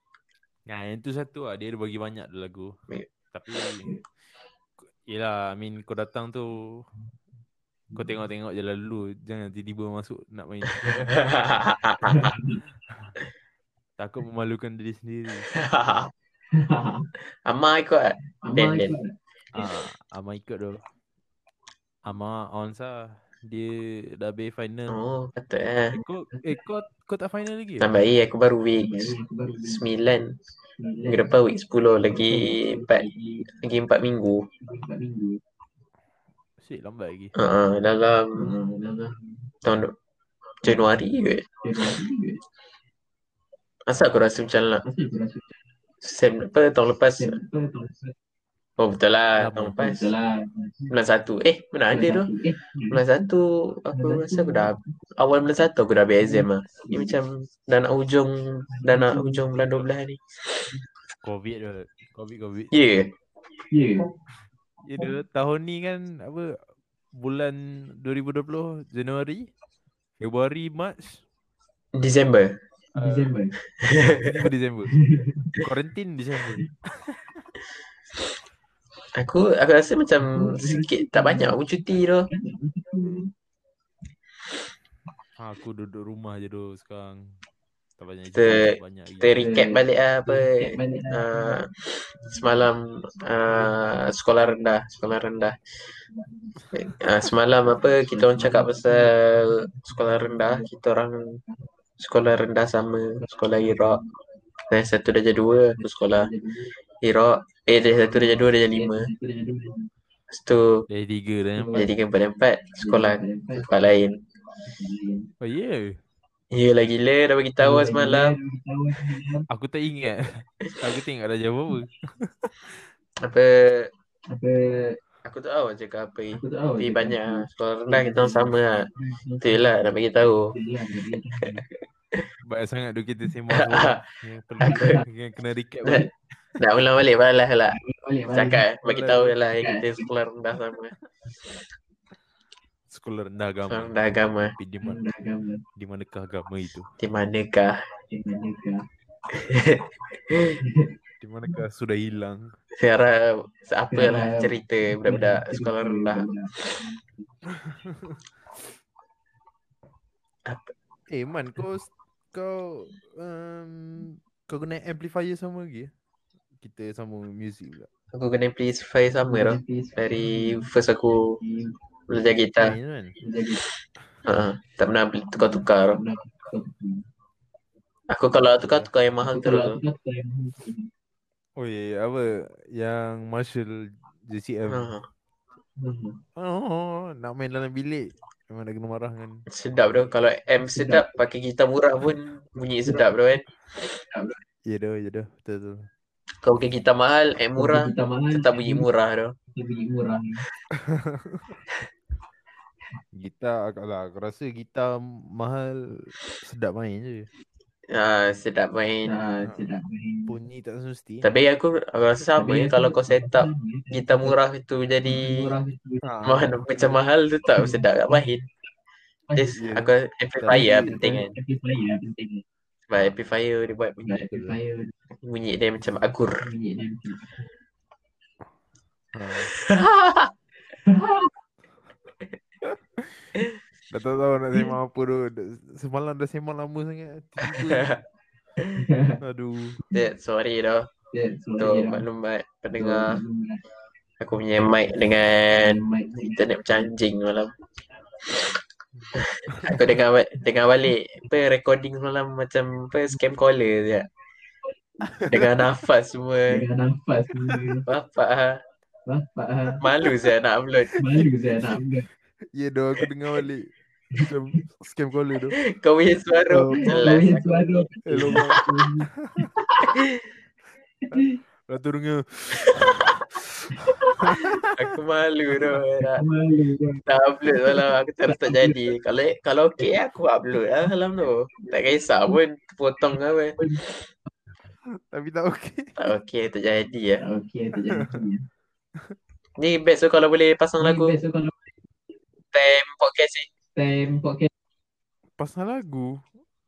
Nah yang tu satu lah Dia ada bagi banyak tu lagu Baik. Tapi Yelah I mean kau datang tu Kau tengok-tengok je lah dulu Jangan tiba-tiba masuk nak main Takut memalukan diri sendiri Amar ikut ah. Dan, Amal dan. ikut Ah, Amar ikut tu Amar on sah Dia dah habis final Oh, patut eh. Eh kau, eh, kau, kau tak final lagi ke? Tambah baik aku baru week Baru aku baru 9. Minggu beli. Sembilan. depan week 10 lagi 4 Lagi lagi 4 minggu. empat minggu Asyik lambat lagi Ha uh, dalam Ah, dalam tahun de- Januari ke. Februari ke? Asal aku rasa macam lah. Asal aku rasa Sem apa tahun lepas. macam apa tahun lepas Oh betul lah Lama. tahun lepas. Betul lah Bulan 1. Eh, mana ada tu? Eh, Bulan 1 aku Bulan rasa satu. aku dah awal bulan 1 aku dah habis exam lah. Ni macam dah nak hujung dah nak hujung bulan 12 ni. Covid tu Covid Covid Ya. Yeah. Ya eh, Ya tu tahun ni kan apa Bulan 2020 Januari Februari March Disember. uh, Disember tiba-tiba Disember Quarantine Disember Aku aku rasa Hmm. macam sikit tak banyak aku cuti tu. ha, Aku duduk rumah je tu sekarang Tak banyak Kita- ikut, tak banyak Kita recap balik lah apa Check balik lah. uh, semalam uh, sekolah rendah, sekolah rendah. Uh, semalam apa kita orang cakap pasal sekolah rendah, kita orang sekolah rendah sama sekolah Iraq. Dan satu darjah dua aku sekolah Iraq. Eh darjah satu, darjah dua, darjah lima. Lepas tu Dari tiga dah nampak darjah tiga, empat, dan empat sekolah tempat lain. Oh ya yeah. Yelah gila dah bagi tahu lah semalam Aku tak ingat Aku tak ingat dah jawab apa apa Apa aku tak tahu nak cakap apa. Aku tak tahu Tapi cakap banyak apa. lah. Sekolah rendah kita orang sama lah. Hmm. Betul lah nak bagi tahu. lah, Banyak sangat tu kita sembang semua Yang perlu yang kena recap lah. balik Nak ulang balik malah lah. Balik, balik. Cakap bagi tahu je lah yang kita sekolah rendah sama. Sekolah rendah agama Sekolah rendah agama. Hmm. Tapi di, mana, Rendah agama. di manakah agama itu? Di manakah? Di manakah? Di manakah sudah hilang? Saya harap apa lah cerita budak-budak sekolah rendah. Eh Man kau Kau um, Kau kena amplifier sama lagi eh? Kita sama music pula Aku kena amplify sama tau. Dari first aku belajar gitar. Main kan Jadi Ha, tak pernah beli tukar-tukar tau. pernah kau Aku kalau tukar-tukar yang mahal terus Kalau tu. kau tak mahu, Oh ya yeah, apa Yang Marshall JCM Ha, Hmm. Oh nak main dalam bilik Memang dah kena marah kan sedap tu. Kalau M sedap, pakai gitar murah pun bunyi sedap tu kan. Ya dah ya dah Betul betul Kau pakai gitar mahal, M murah, Kita mahal, tetap bunyi murah tu. Tetap bunyi murah. Gitar ak- lah Aku rasa gitar mahal Sedap main je Ha, sedap main. Ah, sedap main. Bunyi tak semesti Tapi aku, aku rasa sama je Tapi kalau aku- kau set up gitar murah tu Bunyi jadi murah itu. ha. mahal, macam mahal tu tak sedap kat main. Yes, Ya. aku amplifier lah Tapi- penting kan. Amplifier lah penting. Sebab amplifier dia buat bunyi, Hmm. Amplifier bunyi dia macam akur. bunyi dia macam- ha. Dah tak tahu nak Hmm. sembang apa tu. Dah- Semalam dah sembang lama sangat. Tiba-tiba. Aduh. Dad, sorry dah Yeah, so untuk yeah. maklumat pendengar. So, Aku punya mic dengan mic internet macam anjing malam. aku dengar ba- dengar balik apa recording malam macam apa scam caller je. Dengan nafas semua. Dengan nafas semua. Bapak ah. Bapak ah. malu saya nak upload. Malu saya nak ambil. Ya dah aku dengar balik. Macam scam caller tu. Kau punya suara Oh, jelas. Boleh suara. Hello. Mak. Lepas tu dengar. Aku malu tu nak, Malu. kan. nak upload malam aku terus tak jadi. Kalau kalau okey aku upload lah malam tu. Tak kisah pun potong ke apa. Tapi tak okey. Tak okey tak jadi lah. Okey, tak jadi. Ni best tu kalau boleh pasang lagu Ni Best Hmm. tu kalau time podcast ni. time podcast Pasal lagu.